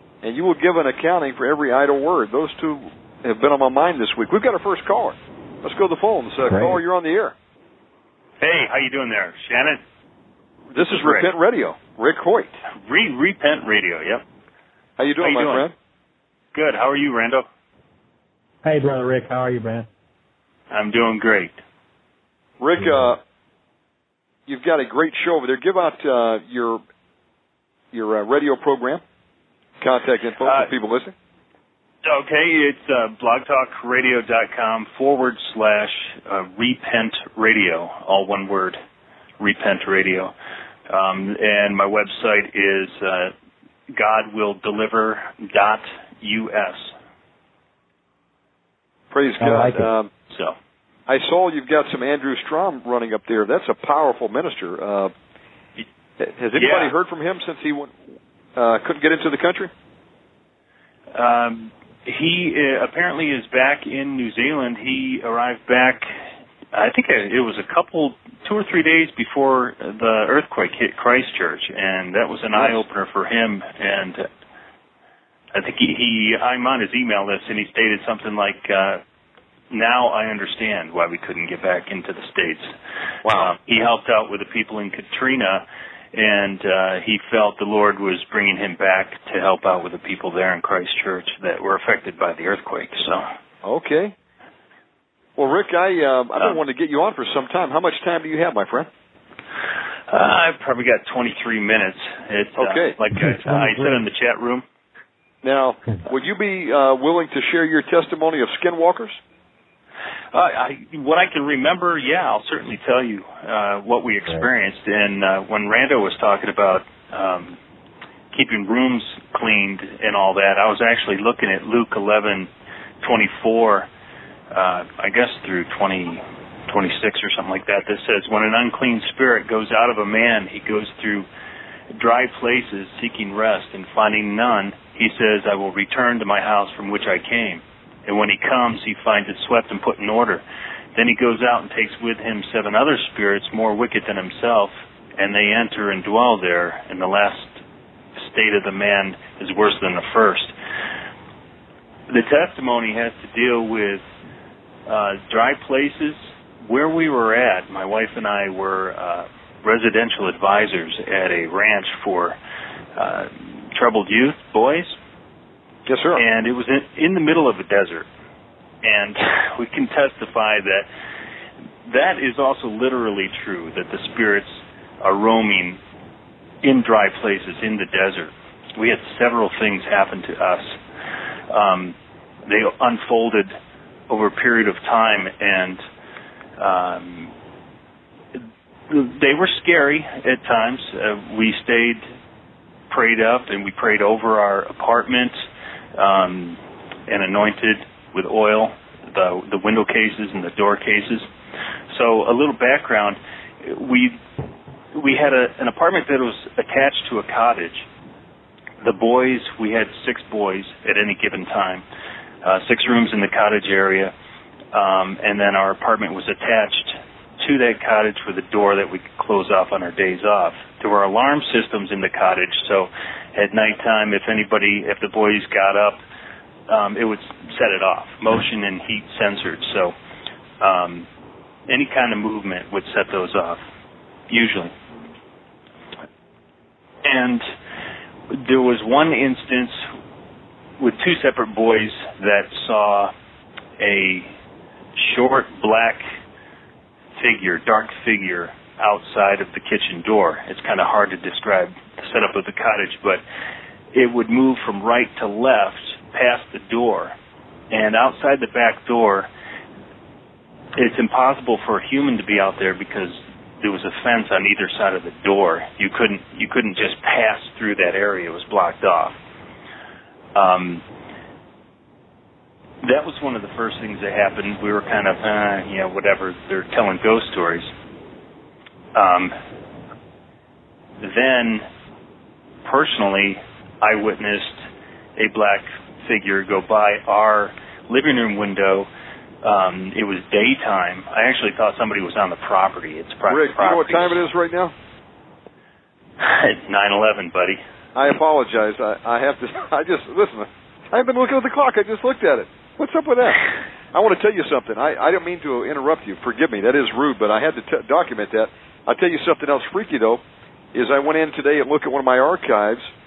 and you will give an accounting for every idle word. Those two have been on my mind this week. We've got our first caller. Let's go to the phones. Uh, caller, you're on the air. Hey, how you doing there, Shannon? This is Rick. Repent Radio. Rick Hoyt. Re Repent Radio. Yep. How you doing, how you my doing? friend? Good. How are you, Rando? Hey, brother Rick. How are you, man? I'm doing great. Rick, uh, you've got a great show over there. Give out uh, your your uh, radio program, contact info Uh, for people listening. Okay, it's uh, blogtalkradio.com forward slash uh, repent radio, all one word, repent radio. Um, and my website is uh, godwilldeliver.us. Praise I God. like it. Um, So, I saw you've got some Andrew Strom running up there. That's a powerful minister. Uh, has anybody Yeah. heard from him since he went, uh, couldn't get into the country? um, he uh, apparently is back in New Zealand. He arrived back, I think it was a couple, two or three days before the earthquake hit Christchurch, and that was an eye opener for him. And I think he, he, I'm on his email list, and he stated something like, uh, "Now I understand why we couldn't get back into the states." Wow. Um, he helped out with the people in Katrina, and uh, he felt the Lord was bringing him back to help out with the people there in Christchurch that were affected by the earthquake. So, Okay. Well, Rick, I um, I've been Um, wanting to get you on for some time. How much time do you have, my friend? uh, I've probably got 23 minutes. It's uh, Okay. like I, I said in the chat room. Now, would you be uh, willing to share your testimony of skinwalkers? Uh, I, what I can remember, yeah, I'll certainly tell you uh, what we experienced. And uh, when Rando was talking about um, keeping rooms cleaned and all that, I was actually looking at Luke 11, 24, uh, I guess through 20, 26 or something like that. That says, when an unclean spirit goes out of a man, he goes through dry places seeking rest and finding none, he says, I will return to my house from which I came. And when he comes, he finds it swept and put in order. Then he goes out and takes with him seven other spirits more wicked than himself, and they enter and dwell there, and the last state of the man is worse than the first. The testimony has to deal with uh, dry places. Where we were at, my wife and I were uh, residential advisors at a ranch for uh, troubled youth boys. Yes, sir. And it was in, in the middle of a desert. And we can testify that that is also literally true, that the spirits are roaming in dry places in the desert. We had several things happen to us. Um, they unfolded over a period of time, and um, they were scary at times. Uh, we stayed prayed up, and we prayed over our apartment um, and anointed with oil the the window cases and the door cases. So a little background: we we had a, an apartment that was attached to a cottage. The boys, we had six boys at any given time, uh, six rooms in the cottage area, um, and then our apartment was attached to that cottage with a door that we could close off on our days off. There were alarm systems in the cottage, so at nighttime, if anybody, if the boys got up, um, it would set it off. Motion and heat censored, so um, any kind of movement would set those off, usually. And there was one instance with two separate boys that saw a short black figure, dark figure outside of the kitchen door. It's kind of hard to describe the setup of the cottage, but it would move from right to left past the door. And outside the back door, it's impossible for a human to be out there because there was a fence on either side of the door. You couldn't you couldn't just pass through that area. It was blocked off. Um, that was one of the first things that happened. We were kind of, uh, you know, whatever. They're telling ghost stories. Um, then, personally, I witnessed a black figure go by our living room window. Um, it was daytime. I actually thought somebody was on the property. It's private Rick, you know what time it is right now? it's nine eleven, buddy. I apologize. I, I have to. I just listen. I haven't been looking at the clock. I just looked at it. What's up with that? I want to tell you something. I, I don't mean to interrupt you. Forgive me. That is rude, but I had to t- document that. I'll tell you something else freaky though. Is I went in today and looked at one of my archives.